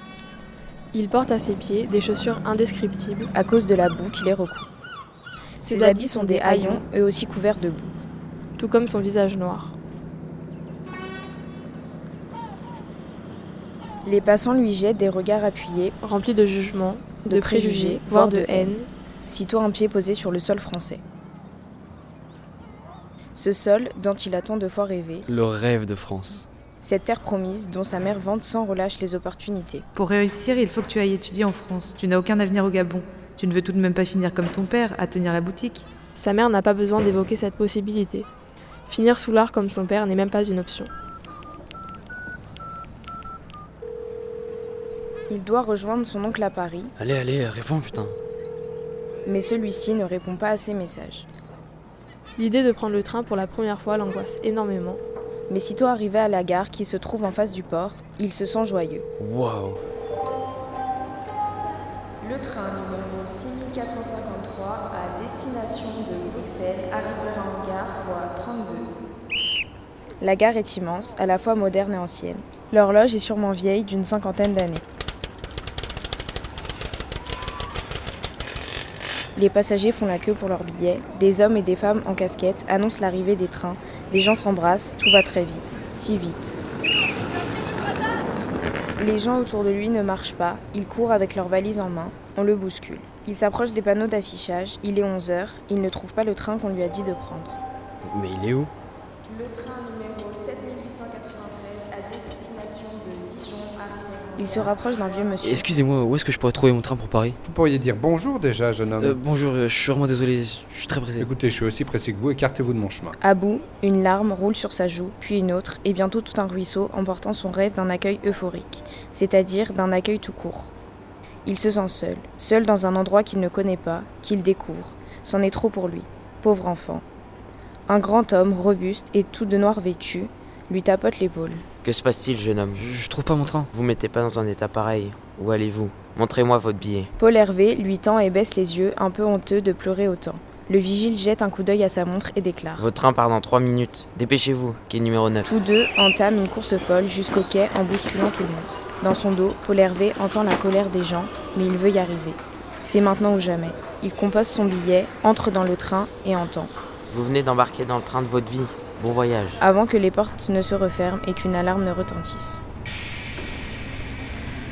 Il porte à ses pieds des chaussures indescriptibles. À cause de la boue qui les recouvre. Ses habits sont des haillons, eux aussi couverts de boue. tout comme son visage noir. Les passants lui jettent des regards appuyés, Rempli de jugements, De de, préjugés, préjugés, voire de haine. sitôt un pied posé sur le sol français. Ce sol dont il a tant de fois rêvé, Le rêve de France. cette terre promise dont sa mère vante sans relâche les opportunités. Pour réussir, il faut que tu ailles étudier en France. Tu n'as aucun avenir au Gabon. Tu ne veux tout de même pas finir comme ton père, à tenir la boutique. Sa mère n'a pas besoin d'évoquer cette possibilité. Finir sous l'art comme son père n'est même pas une option. Il doit rejoindre son oncle à Paris, Allez, allez, réponds, putain. mais celui-ci ne répond pas à ses messages. L'idée de prendre le train pour la première fois l'angoisse énormément. Mais sitôt arrivé à la gare qui se trouve en face du port, il se sent joyeux. Waouh. Le train numéro 6453 à destination de Bruxelles arrivera en gare voie 32. La gare est immense, à la fois moderne et ancienne. L'horloge est sûrement vieille d'une cinquantaine d'années. Les passagers font la queue pour leurs billets. Des hommes et des femmes en casquette annoncent l'arrivée des trains. Des gens s'embrassent, tout va très vite, si vite. Les gens autour de lui ne marchent pas, ils courent avec leurs valises en main, on le bouscule. Il s'approche des panneaux d'affichage, il est 11h, il ne trouve pas le train qu'on lui a dit de prendre. Mais il est où Le train numéro 7893 à destination de Dijon Il se rapproche d'un vieux monsieur. Excusez-moi, où est-ce que je pourrais trouver mon train pour Paris Vous pourriez dire bonjour déjà, jeune homme. Euh, Bonjour, euh, je suis vraiment désolé, je suis très pressé. Écoutez, je suis aussi pressé que vous, écartez-vous de mon chemin. À bout, une larme roule sur sa joue, puis une autre, et bientôt tout un ruisseau emportant son rêve d'un accueil euphorique, c'est-à-dire d'un accueil tout court. Il se sent seul, seul dans un endroit qu'il ne connaît pas, qu'il découvre. C'en est trop pour lui, pauvre enfant. Un grand homme, robuste et tout de noir vêtu, lui tapote l'épaule. Que se passe-t-il, jeune homme Je, je trouve pas mon train. Vous mettez pas dans un état pareil. Où allez-vous Montrez-moi votre billet. Paul Hervé lui tend et baisse les yeux, un peu honteux de pleurer autant. Le vigile jette un coup d'œil à sa montre et déclare. Votre train part dans 3 minutes. Dépêchez-vous, quai numéro 9. Tous deux entament une course folle jusqu'au quai en bousculant tout le monde. Dans son dos, Paul Hervé entend la colère des gens, mais il veut y arriver. C'est maintenant ou jamais. Il compose son billet, entre dans le train et entend, Vous venez d'embarquer dans le train de votre vie. Bon voyage. avant que les portes ne se referment et qu'une alarme ne retentisse.